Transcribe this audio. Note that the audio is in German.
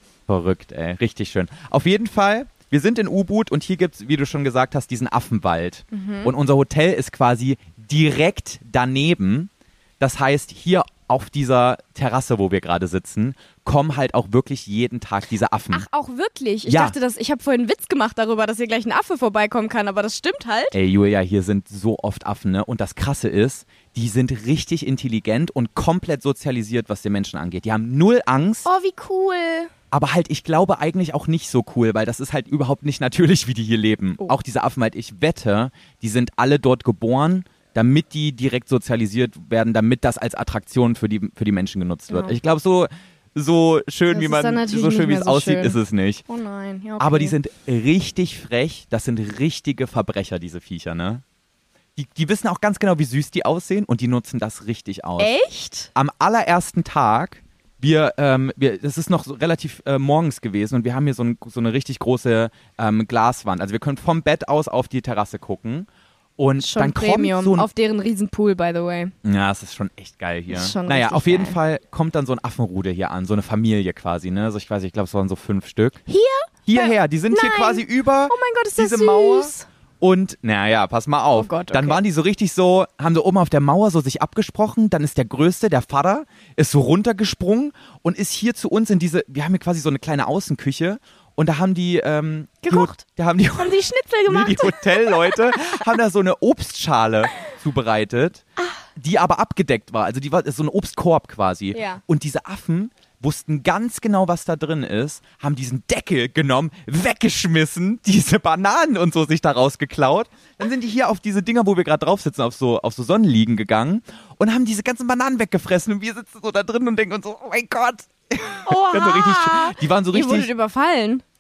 Verrückt, ey. Richtig schön. Auf jeden Fall, wir sind in U-Boot und hier gibt's, wie du schon gesagt hast, diesen Affenwald. Und unser Hotel ist quasi direkt daneben. Das heißt, hier auf dieser Terrasse, wo wir gerade sitzen, kommen halt auch wirklich jeden Tag diese Affen. Ach, auch wirklich? Ich Ja. dachte, dass, ich habe vorhin einen Witz gemacht darüber, dass hier gleich ein Affe vorbeikommen kann, aber das stimmt halt. Ey, Julia, hier sind so oft Affen, ne? Und das Krasse ist, die sind richtig intelligent und komplett sozialisiert, was den Menschen angeht. Die haben null Angst, Oh, wie cool. aber halt, ich glaube, eigentlich auch nicht so cool, weil das ist halt überhaupt nicht natürlich, wie die hier leben. Oh. Auch diese Affen halt, ich wette, die sind alle dort geboren, damit die direkt sozialisiert werden, damit das als Attraktion für die, für die Menschen genutzt wird. Ja. Ich glaube, so, so schön, Das wie ist dann man, natürlich so schön, nicht wie mehr es so aussieht, schön. ist es nicht. Oh nein. Ja, okay. Aber die sind richtig frech. Das sind richtige Verbrecher, diese Viecher, ne? Die, die wissen auch ganz genau, wie süß die aussehen und die nutzen das richtig aus. Echt? Am allerersten Tag, wir, ähm, wir, das ist noch so relativ äh, morgens gewesen und wir haben hier so, ein, so eine richtig große ähm, Glaswand. Also wir können vom Bett aus auf die Terrasse gucken. Und Schon dann kommt Premium. so ein Auf deren Riesenpool, by the way. ja, es ist schon echt geil hier. Ist schon naja, richtig auf jeden geil. Fall kommt dann so ein Affenrude hier an, so eine Familie quasi, ne? Also ich weiß, ich glaube, es waren so fünf Stück. Hier? Hierher, die sind hier Nein. quasi über Oh mein Gott, ist das diese süß. Mauer. Und naja, pass mal auf. Oh Gott, Dann okay. waren die so richtig so, haben so oben auf der Mauer so sich abgesprochen. Dann ist der Größte, der Vater, ist so runtergesprungen und ist hier zu uns in diese, wir haben hier quasi so eine kleine Außenküche. Und da haben die, ähm, die Ho- Gekocht. da haben die Haben sie Schnitzel Nee, gemacht? Ah. die Hotelleute haben da so eine Obstschale zubereitet. die aber abgedeckt war. Also die war ist so ein Obstkorb quasi. Ja. Und diese Affen wussten ganz genau, was da drin ist, haben diesen Deckel genommen, weggeschmissen, diese Bananen und so sich daraus geklaut. Dann sind die hier auf diese Dinger, wo wir gerade drauf sitzen, auf so, auf so Sonnenliegen gegangen und haben diese ganzen Bananen weggefressen. Und wir sitzen so da drin und denken uns so, oh mein Gott. Die waren so richtig, die waren so Ah. Ihr wurdet richtig, überfallen.